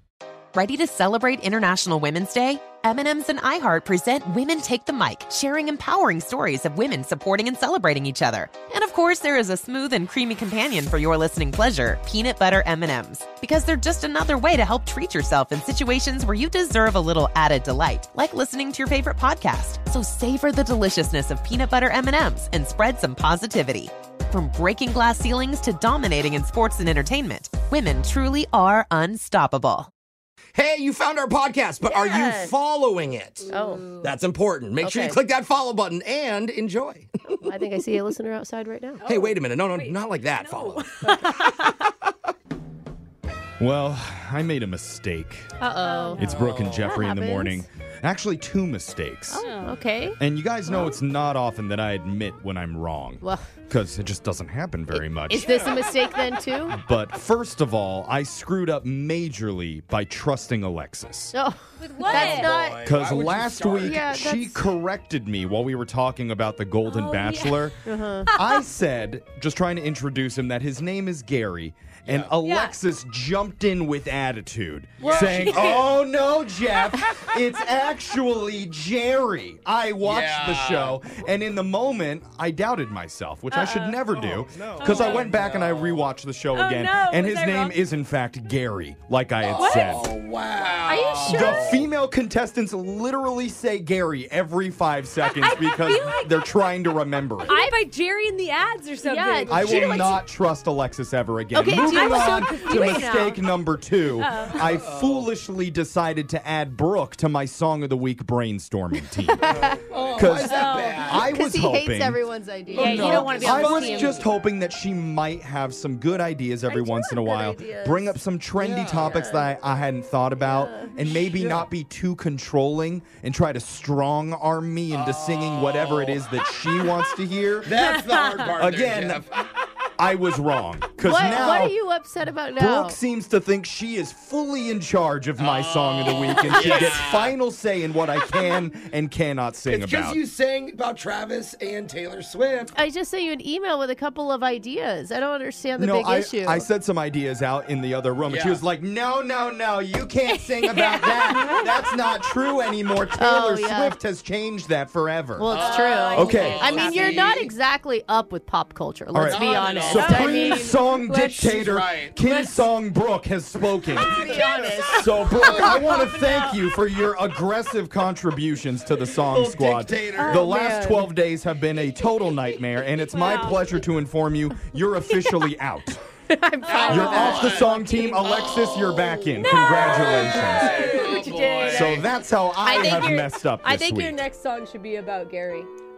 Ready to celebrate International Women's Day? M&M's and iHeart present Women Take the Mic, sharing empowering stories of women supporting and celebrating each other. And of course, there is a smooth and creamy companion for your listening pleasure, peanut butter M&Ms, because they're just another way to help treat yourself in situations where you deserve a little added delight, like listening to your favorite podcast. So savor the deliciousness of peanut butter M&Ms and spread some positivity. From breaking glass ceilings to dominating in sports and entertainment, women truly are unstoppable. Hey, you found our podcast, but are Yeah. you following it? Oh, That's important. Make sure you Okay. click that follow button and enjoy. Oh, I think I see a listener outside right now. hey, wait a minute. No, no, not like that. Follow. Well, I made a mistake. Uh It's Brooke and Jeffrey in the happens. morning. Actually, two mistakes. oh. Okay. And you guys know it's not often that I admit when I'm wrong. Well- because it just doesn't happen very much. Is this a mistake then, too? but first of all, I screwed up majorly by trusting Alexis. No. That's not. Because last week Yeah, she that's- Oh, corrected me while we were talking about the Golden Bachelor. Uh-huh. I said, just trying to introduce him, that his name is Gary. And Alexis jumped in with attitude, saying, Oh no, Jeff, it's actually Jerry. I watched the show, and in the moment, I doubted myself, which I should never do. Because I went back and I rewatched the show again, and his name is, in fact, Gary, like I had uh, said. Oh, Are you sure? The female contestants literally say Gary every five seconds because they're trying to remember it. I by Jerry in the ads or something. Yeah, I will not trust Alexis ever again. Okay, Moving I'm so on to confused now. mistake number 2 Oh. I foolishly decided to add Brooke to my song of the week brainstorming team. Oh, Because I was Because he hoping. hates everyone's idea. Yeah, you don't want to be on I the was team. just hoping that she might have some good ideas every once in a while. Bring up some trendy topics that I, I hadn't thought about and maybe not be too controlling and try to strong arm me into singing whatever it is that she Oh. wants to hear. That's the hard part. Again, I was wrong. Because What, now. what are you upset about now? Brooke seems to think she is fully in charge of my song of the week, and Oh, she gets final say in what I can and cannot sing It's about. because you sang about Travis and Taylor Swift. I just sent you an email with a couple of ideas. I don't understand the no, big I, issue. I said some ideas out in the other room, and she Yeah. was like, "No, no, no, you can't sing about that. That's not true anymore. Taylor Oh, yeah. Swift has changed that forever." well, it's Oh, true. Oh, okay. I mean, you're not e- exactly up with pop culture. Let's right. be Not at honest. all. I Supreme mean, song dictator right. Kim Song Brooke has spoken. So, Brooke, I want to thank you for your aggressive contributions to the Song Little Squad. dictator. The last 12 days have been a total nightmare, and it's my pleasure to inform you you're officially out. You're off the song team. Alexis, you're back in. Congratulations. So that's how I, think have you're- messed up this I think week. your next song should be about Gary.